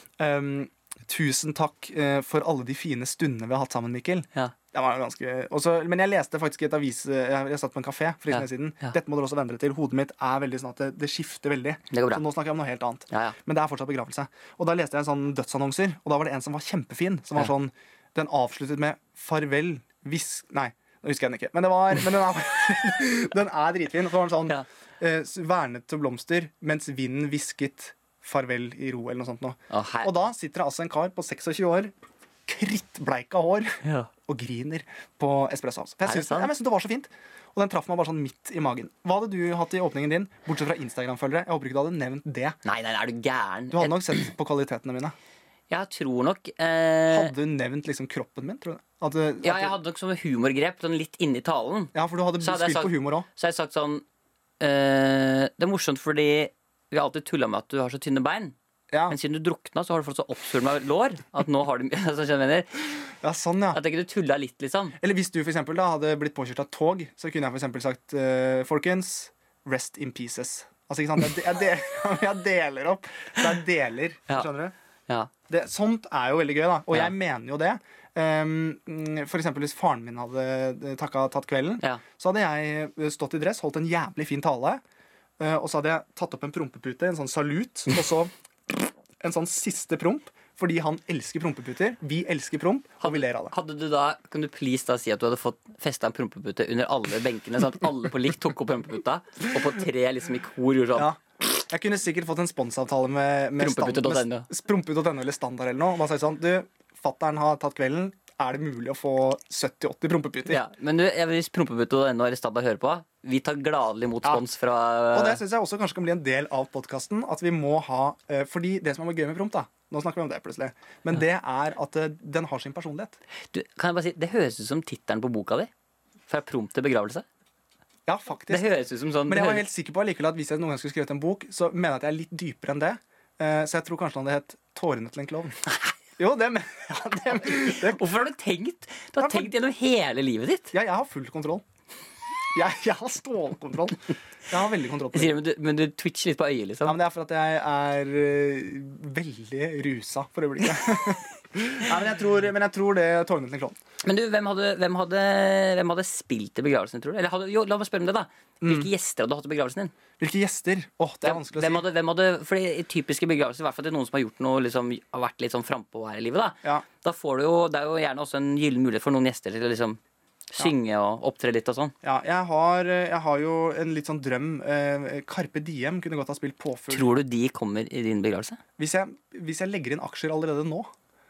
ehm, Tusen takk eh, for alle de fine stundene vi har hatt sammen, Mikkel. Ja. Det var ganske og så- Men jeg leste faktisk i et avis eh, Jeg, jeg satt på en kafé for Ja, ikke lenge siden. ja. Dette må dere også vende dere til. Hodet mitt er veldig sånn at det, det skifter veldig. Det går bra. Så nå snakker jeg om noe helt annet. Ja, ja. Men det er fortsatt begravelse. Og da leste jeg en sånn dødsannonser, og da var det en som var kjempefin. Som var Ja. sånn Den avsluttet med 'farvel, hvisk Nei, nå husker jeg den ikke. Men, det var, men den, er, den er dritfin. Og så var den sånn Ja. eh, s- Vernet til blomster mens vinden hvisket 'farvel i ro', eller noe sånt noe. Å, her- Og da sitter det altså en kar på 26 år, krittbleika hår og griner på espresso house. For Er jeg det syns det, sant? ja, men jeg syns det var så fint. Og den traff meg bare sånn midt i magen. Hva hadde du hatt i åpningen din, bortsett fra Instagram-følgere? Jeg håper ikke du hadde nevnt det. Nei, nei, er du gæren? Du hadde nok sett på kvalitetene mine. Jeg, jeg tror nok eh, Hadde du nevnt liksom kroppen min, tror du? At, du- Ja, at jeg du- hadde nok som humorgrep sånn litt inni talen. ja, for du hadde Så hadde jeg spilt sagt- på humor òg. Så har jeg sagt sånn eh, Det er morsomt fordi vi har alltid tulla med at du har så tynne bein. Ja. Men siden du drukna, så har du fått så oppsvulma lår at nå har du altså, skjønner du hva jeg mener? ja, sånn, ja. Jeg tenker du tulla litt, liksom. Eller hvis du for eksempel, da hadde blitt påkjørt av tog, så kunne jeg for eksempel sagt eh, Folkens, rest in pieces. Altså, ikke sant? Jeg, de- jeg, deler, jeg deler opp. Det er deler. Ja. Skjønner du? Ja. det, sånt er jo veldig gøy, da. Og Ja. jeg mener jo det. Um, mm, for eksempel hvis faren min hadde eh, takka, tatt kvelden, Ja. så hadde jeg eh, stått i dress, holdt en jævlig fin tale, eh, og så hadde jeg tatt opp en prompepute, en sånn salut, og så en sånn siste promp. Fordi han elsker prompeputer, vi elsker promp, og vi ler av det. Hadde du da, Kan du please da si at du hadde fått festa en prompepute under alle benkene, sånn at alle på likt tok opp prompeputa, og på tre liksom i kor gjorde sånn? Ja. Jeg kunne sikkert fått en sponsavtale med, med stand- Prompepute.no. med s- Prompepute.no eller Standard eller noe. Og bare sagt sånn, du, fattern har tatt kvelden, er det mulig å få 70-80 prompeputer? Ja, men du, jeg- hvis prompepute.no eller Standard hører på, vi tar gladelig imot Ja. spons fra Og det syns jeg også kanskje kan bli en del av podkasten. At vi må ha eh, Fordi det som er gøy med promp, da Nå snakker vi om det plutselig. Men det er at eh, den har sin personlighet. du, Kan jeg bare si, Det høres ut som tittelen på boka di. Fra promp til begravelse. Ja, Det faktisk. høres ut som sånn Men jeg var det høres- helt sikker på allikevel at hvis jeg noen gang skulle skrevet en bok, så mener jeg at jeg er litt dypere enn det. Eh, Så jeg tror kanskje den hadde hett 'Tårene til en klovn'. Jo, det men- ja, det men- det- Hvorfor har du tenkt? Du har Ja, for- tenkt gjennom hele livet ditt. ja, jeg har full kontroll. Jeg, jeg har stålkontroll. Jeg har veldig kontroll på Jeg det. sier det, men, du, men du twitcher litt på øyet, Ja, liksom. men det er for at jeg er eh, veldig rusa for øyeblikket. Nei, men jeg tror, men jeg tror det 'Tårene til en klovn'. Men du, hvem hadde, hvem hadde, hvem hadde spilt i begravelsen, tror du? Eller hadde, jo, la meg spørre om det, da. Hvilke gjester hadde du hatt i begravelsen din? Hvilke gjester? Åh, Mm. det er vanskelig å si. hvem hadde, hvem hadde, fordi I typiske begravelser, i hvert fall til noen som har gjort noe liksom, har vært litt sånn frampå her i livet, da, Ja. da får du jo, det er jo gjerne også en gyllen mulighet for noen gjester til å liksom synge og opptre litt og sånn. Ja, jeg har, eh, jeg har jo en litt sånn drøm. Eh, Carpe Diem kunne godt ha spilt påfugl. Tror du de kommer i din begravelse? Hvis jeg, hvis jeg legger inn aksjer allerede nå